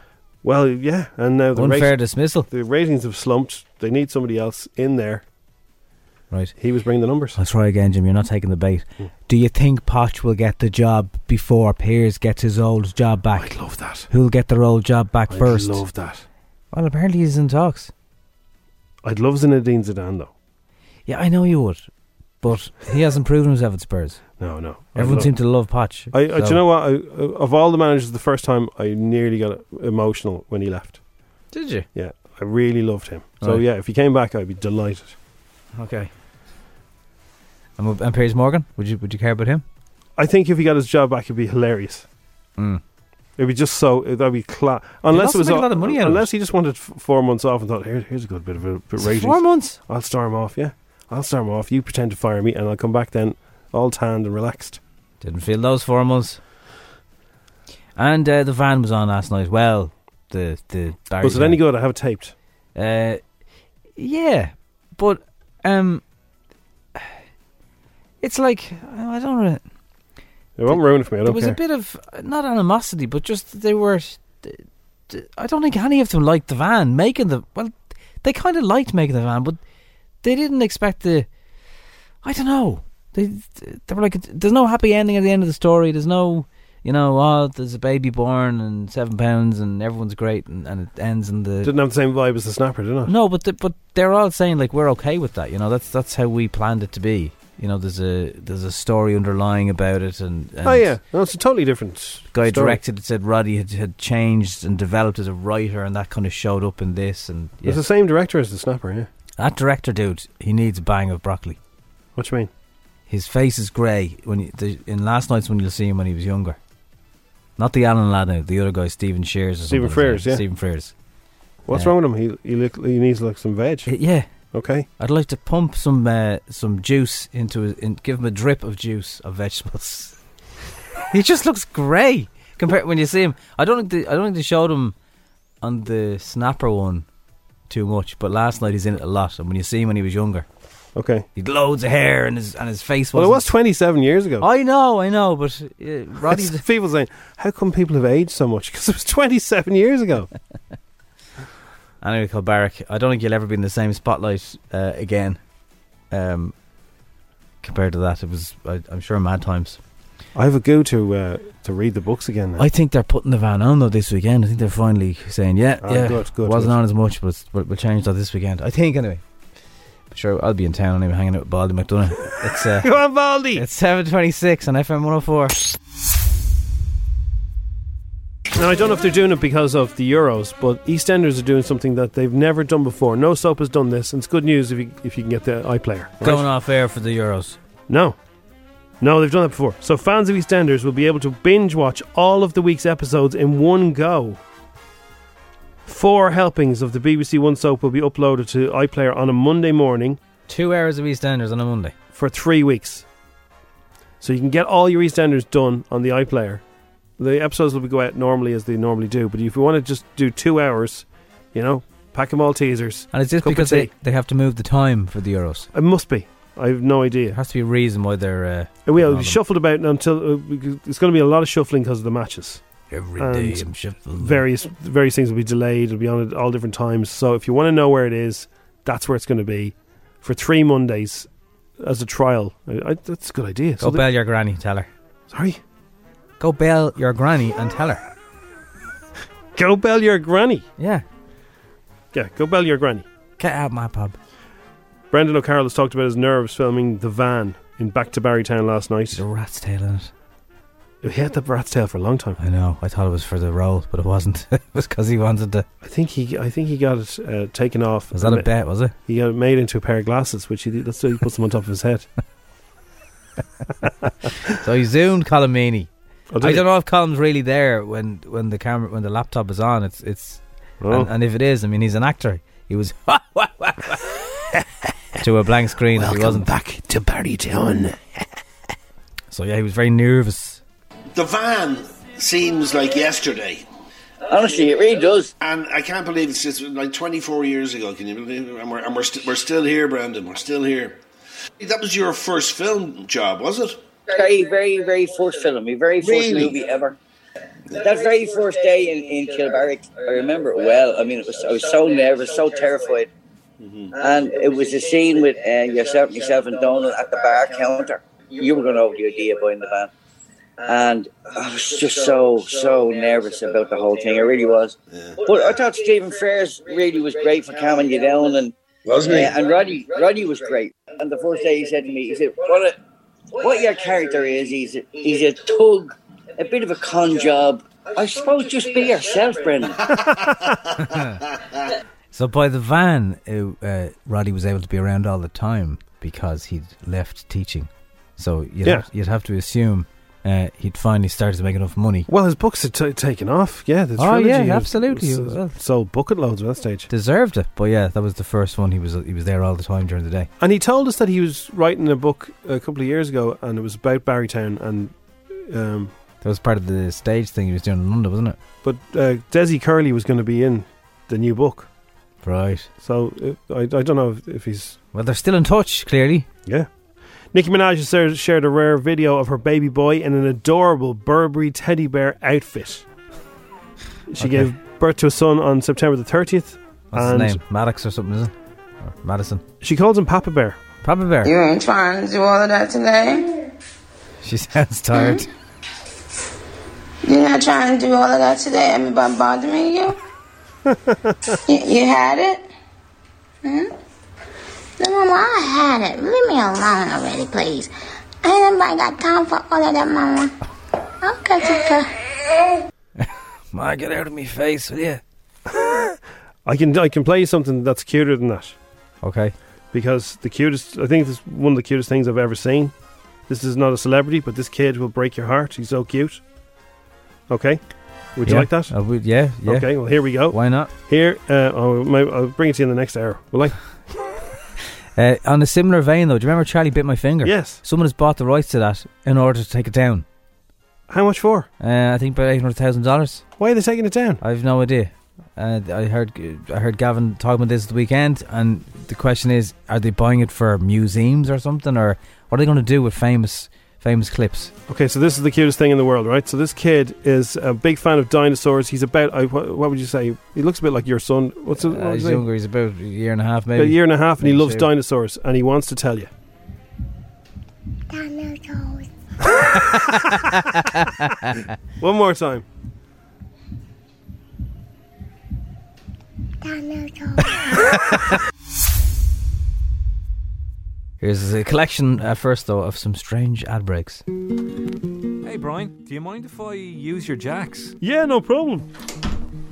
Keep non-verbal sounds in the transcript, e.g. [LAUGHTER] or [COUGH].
well. Yeah, and now the Unfair rate, dismissal. the ratings have slumped. They need somebody else in there. Right. He was bringing the numbers. I'll try again, Jim. You're not taking the bait. Hmm. Do you think Potch will get the job before Piers gets his old job back? I'd love that. Who'll get their old job back I'd first? love that. Well, apparently he's in talks. I'd love Zinedine Zidane though. Yeah, I know you would, but he hasn't proven himself at Spurs. No, no. I'd Everyone love- seemed to love Potch. I, I do so- you know what? I, of all the managers, the first time I nearly got emotional when he left. Did you? Yeah, I really loved him. So Right. yeah, if he came back, I'd be delighted. Okay. And, and Piers Morgan, would you would you care about him? I think if he got his job back, it'd be hilarious. Mm. It'd be just so that'd be class. Unless must it was make a all- lot of money out of unless he just wanted f- four months off and thought, Here, here's a good bit of a bit ratings. Four months. I'll storm off. Yeah, I'll storm off. You pretend to fire me, and I'll come back then, all tanned and relaxed. Didn't feel those four months. And uh, the van was on last night. Well, the the Barry was it any van. good? I have it taped. Uh, yeah, but um, it's like I don't know. It won't ruin it for me. I There don't was care. a bit of not animosity, but just that they were. I don't think any of them liked the van making the. Well, they kind of liked making the van, but they didn't expect the. I don't know. They they were like, there's no happy ending at the end of the story. There's no you know, oh, there's a baby born and seven pounds and everyone's great and, and it ends in the Didn't have the same vibe as the snapper, did it? no, but the, but they're all saying like we're okay with that. You know, that's that's how we planned it to be. You know, there's a there's a story underlying about it, and, and oh yeah, no, it's a totally different guy who story. directed it said Roddy had, had changed and developed as a writer, and that kind of showed up in this. And yeah. It's the same director as the snapper. Yeah, that director dude, he needs a bang of broccoli. what do you mean? His face is grey when you, the, in last night's when you'll see him when he was younger. Not the Alan lad now, the other guy, Stephen Shears. Or Stephen something like that. Frears, yeah. Stephen Frears. What's Yeah. wrong with him? He he, look, he needs like some veg. Yeah, Okay, I'd like to pump some uh, some juice into his, in, give him a drip of juice of vegetables. [LAUGHS] he just looks grey compared when you see him. I don't think they, I don't think they showed him on the snapper one too much, but last night he's in it a lot. And when you see him when he was younger, okay. he'd loads of hair and his and his face Well, was. it was 27 years ago. I know, I know, but uh, Roddy's It's [LAUGHS] people saying, "How come people have aged so much?" [LAUGHS] Because it was 27 years ago. Anyway, Kilbarrack, I don't think you'll ever be in the same spotlight uh, again. Um, compared to that, it was I, I'm sure mad times. I have a go to uh, to read the books again. Now. I think they're putting the van on though this weekend. I think they're finally saying, yeah, Ah, yeah, good, good, wasn't good. on as much, but it's- but we'll change that this weekend. I think anyway. But sure, I'll be in town anyway, hanging out with Baldy [LAUGHS] McDonough. It's uh, Go on, Baldy. it's seven twenty six on FM one hundred four. Now I don't know if they're doing it because of the Euros, but EastEnders are doing something that they've never done before. No soap has done this, and it's good news if you if you can get the iPlayer. right? Going off air for the Euros. No. No, they've done that before. So fans of EastEnders will be able to binge watch all of the week's episodes in one go. Four helpings of the BBC One soap will be uploaded to iPlayer on a Monday morning Two hours of EastEnders on a Monday. for three weeks. So you can get all your EastEnders done on the iPlayer. The episodes will go out normally as they normally do, but if you want to just do two hours, you know, pack them all teasers. And it's just Cup of because they, tea. they have to move the time for the Euros. It must be. I have no idea. Oh, There has to be a reason why they're uh, It will Problem. be shuffled about until uh, it's going to be a lot of shuffling because of the matches. every And day I'm shuffling. various various things will be delayed. It'll be on at all different times. So if you want to know where it is, that's where it's going to be for three Mondays as a trial. I, I, that's a good idea. Go the- bail your granny, tell her. sorry, Go bail your granny and tell her. [LAUGHS] go bell your granny. Yeah, Yeah, go bell your granny. get out my pub. Brendan O'Carroll has talked about his nerves filming the van in Back to Barrytown last night. There's a rat's tail in it. He had the rat's tail for a long time. I know. I thought it was for the role, but it wasn't. [LAUGHS] it was because he wanted to. I think he, I think he got it uh, taken off. Was that a bet? Was it? He got it made into a pair of glasses, which he did- that's why he puts them on top of his head. [LAUGHS] So he zoomed Colomini. Oh, did I he? don't know if Colum's really there when when the camera when the laptop is on. It's it's Oh. and, and if it is, I mean, he's an actor. He was [LAUGHS] to a blank screen. if he wasn't. back to Barrytown. [LAUGHS] So yeah, he was very nervous. [LAUGHS] The van seems like yesterday, Honestly, it really does. and I can't believe it's just like 24 years ago. Can you believe it? And we're and we're, st- we're still here, Brandon. We're still here. That was your first film job, was it? Very, very, very first film, my very first Really? movie ever. That very first day in, in Kilbarrack, I remember it well. I mean, it was I was so nervous, so terrified. Mm. And it was a scene with uh, yourself, myself, and Donald at the bar counter. You were going over the idea of buying the van. And I was just so, so nervous about the whole thing. I really was. But I thought Stephen Frears really was great for calming you down. And Wasn't he? Yeah, and Roddy, Roddy was great. And the first day he said to me, he said, "What, a, what your character is? He's a, he's a tug, a bit of a con job. I suppose just be yourself, Brendan." So by the van, uh, uh, Roddy was able to be around all the time because he'd left teaching. So you'd, Yeah. have, you'd have to assume uh, he'd finally started to make enough money Well, his books had t- taken off. Yeah, the Oh, trilogy uh, yeah, had- absolutely. s- Well- sold bucket loads at that stage. deserved it. But yeah, that was the first one. He was he was there all the time during the day. And he told us that he was writing a book a couple of years ago, and it was about Barrytown. And um, That was part of the stage thing he was doing in London, wasn't it? but uh, Desi Curley was going to be in the new book, Right. so uh, I, I don't know if, if he's Well, they're still in touch. Clearly, yeah. Nicki Minaj has shared- shared a rare video of her baby boy in an adorable Burberry teddy bear outfit. She Okay. gave birth to a son on September the thirtieth, what's And- his name? Maddox or something, is it? Or Madison. She calls him Papa Bear. Papa Bear. You [LAUGHS] ain't trying to do all of that today. [LAUGHS] She sounds tired. You're not trying to do all of that today. I'm bombarding you. [LAUGHS] you. You had it? Hmm? No, Mama, I had it. Leave me alone already, please. Ain't nobody got time for all of that, Mama. I'll catch it. Man, get out of me face, will you? I can I can play you something that's cuter than that Okay. because the cutest I think this is one of the cutest things I've ever seen. This is not a celebrity, but this kid will break your heart. He's so cute. Okay, would you Yeah. like that? I would, yeah, yeah. Okay, well here we go. Why not? Here, uh, oh, my, I'll bring it to you in the next hour. Will I? [LAUGHS] Uh, on a similar vein, though, do you remember Charlie bit my finger? Yes. Someone has bought the rights to that in order to take it down. How much for? Uh, I think about eight hundred thousand dollars. Why are they taking it down? I've no idea. Uh, I heard I heard Gavin talking about this at the weekend, and the question is: Are they buying it for museums or something, or what are they going to do with famous famous clips? Okay, so this is the cutest thing in the world, right? So this kid is a big fan of dinosaurs. He's about I, what, what would you say? He looks a bit like your son. What's his, Uh, what was he's his name? younger; he's about a year and a half, maybe. A year and a half, and he Maybe loves two. dinosaurs, and he wants to tell [LAUGHS] you. Dinosaurs. One more time. Dinosaurs. Here's a collection uh, first, though, of some strange ad breaks. Hey Brian, do you mind if I use your jacks? Yeah, no problem.